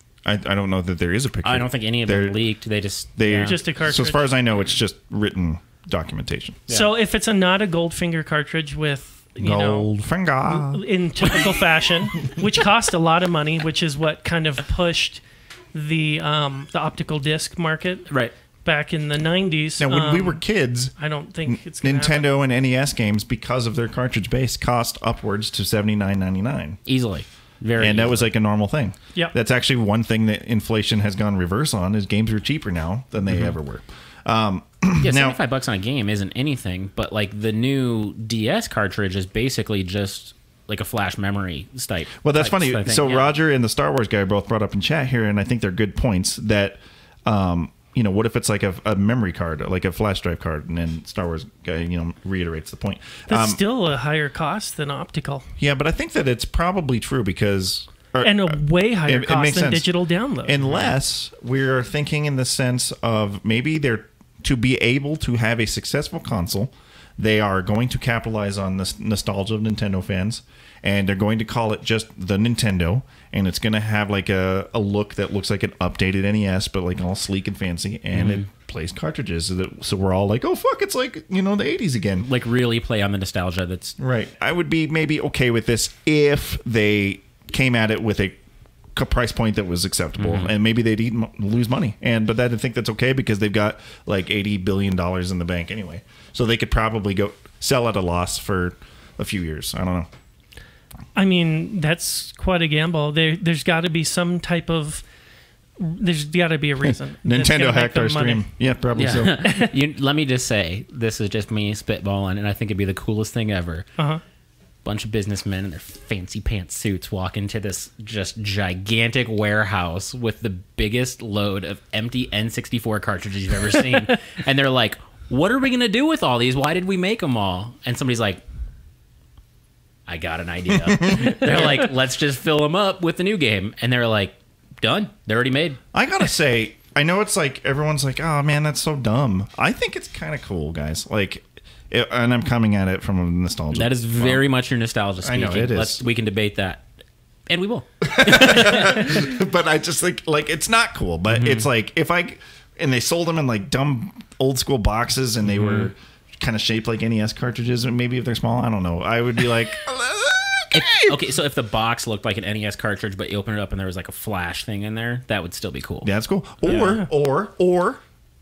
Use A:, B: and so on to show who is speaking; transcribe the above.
A: I, I don't know that there is a picture.
B: I don't think any of
A: They're-
B: them leaked. They just
A: They
B: yeah.
C: Just a cartridge So
A: as far as I know, it's just written documentation.
C: So if it's a not a Goldfinger cartridge with you know
A: Goldfinger.
C: in typical fashion, which cost a lot of money, which is what kind of pushed the um, the optical disc market
B: right.
C: back in the '90s.
A: Now, when we
C: Um,
A: were kids,
C: I don't think it's gonna happen.
A: Nintendo and NES games, because of their cartridge base, cost upwards to seventy nine ninety nine,
B: Easily, very.
A: and that was like a normal thing.
C: Yeah,
A: That's actually one thing that inflation has gone reverse on is games are cheaper now than they ever were. Um,
B: yeah,
A: now-
B: seventy five bucks on a game isn't anything, but like the new DS cartridge is basically just like a flash memory type.
A: Well, that's
B: type-
A: funny.
B: type
A: so
B: yeah.
A: Roger and the Star Wars guy both brought up in chat here, and I think they're good points. That um, you know, what if it's like a, a memory card, like a flash drive card, and then Star Wars guy, you know, reiterates the point.
C: That's
A: Um,
C: still a higher cost than optical,
A: yeah, but I think that it's probably true because or-
C: and a way higher
A: it- it
C: cost
A: makes
C: than
A: sense.
C: digital download.
A: unless we're thinking in the sense of maybe they're to be able to have a successful console they are going to capitalize on this nostalgia of nintendo fans and they're going to call it just the nintendo and it's going to have like a, a look that looks like an updated nes but like all sleek and fancy and it mm-hmm. plays cartridges so, that, so we're all like oh fuck it's like you know the 80s again
B: like really play on the nostalgia. That's
A: Right. I would be maybe okay with this if they came at it with a price point that was acceptable, and maybe they'd eat, lose money. And but I think that's okay because they've got like eighty billion dollars in the bank anyway, so they could probably go sell at a loss for a few years. I don't know.
C: I mean, that's quite a gamble. There, there's got to be some type of. There's got to be a reason.
A: Nintendo hacked
C: them
A: our
C: money.
A: stream. Yeah, probably so.
B: You, let me just say, this is just me spitballing, and I think it'd be the coolest thing ever.
C: Uh-huh.
B: Bunch of businessmen in their fancy pants suits walk into this just gigantic warehouse with the biggest load of empty N64 cartridges you've ever seen. and they're like, What are we going to do with all these? Why did we make them all? And somebody's like, I got an idea. they're like, Let's just fill them up with the new game. And they're like, Done. They're already made.
A: I gotta say, I know it's like everyone's like, "Oh man, that's so dumb." I think it's kind of cool, guys. Like, it, and I'm coming at it from a nostalgia.
B: That is very much your nostalgia
A: I know, it is.
B: Let's, we can debate that. And we will.
A: but I just think like it's not cool. But
B: Mm-hmm.
A: it's like if I and they sold them in like dumb old school boxes, and they
B: Mm-hmm.
A: were kind of shaped like NES cartridges, and maybe if they're small, I don't know. I would be like, okay.
B: Okay, so if the box looked like an NES cartridge, but you open it up and there was like a flash thing in there, that would still be cool.
A: Yeah, that's cool. Or or or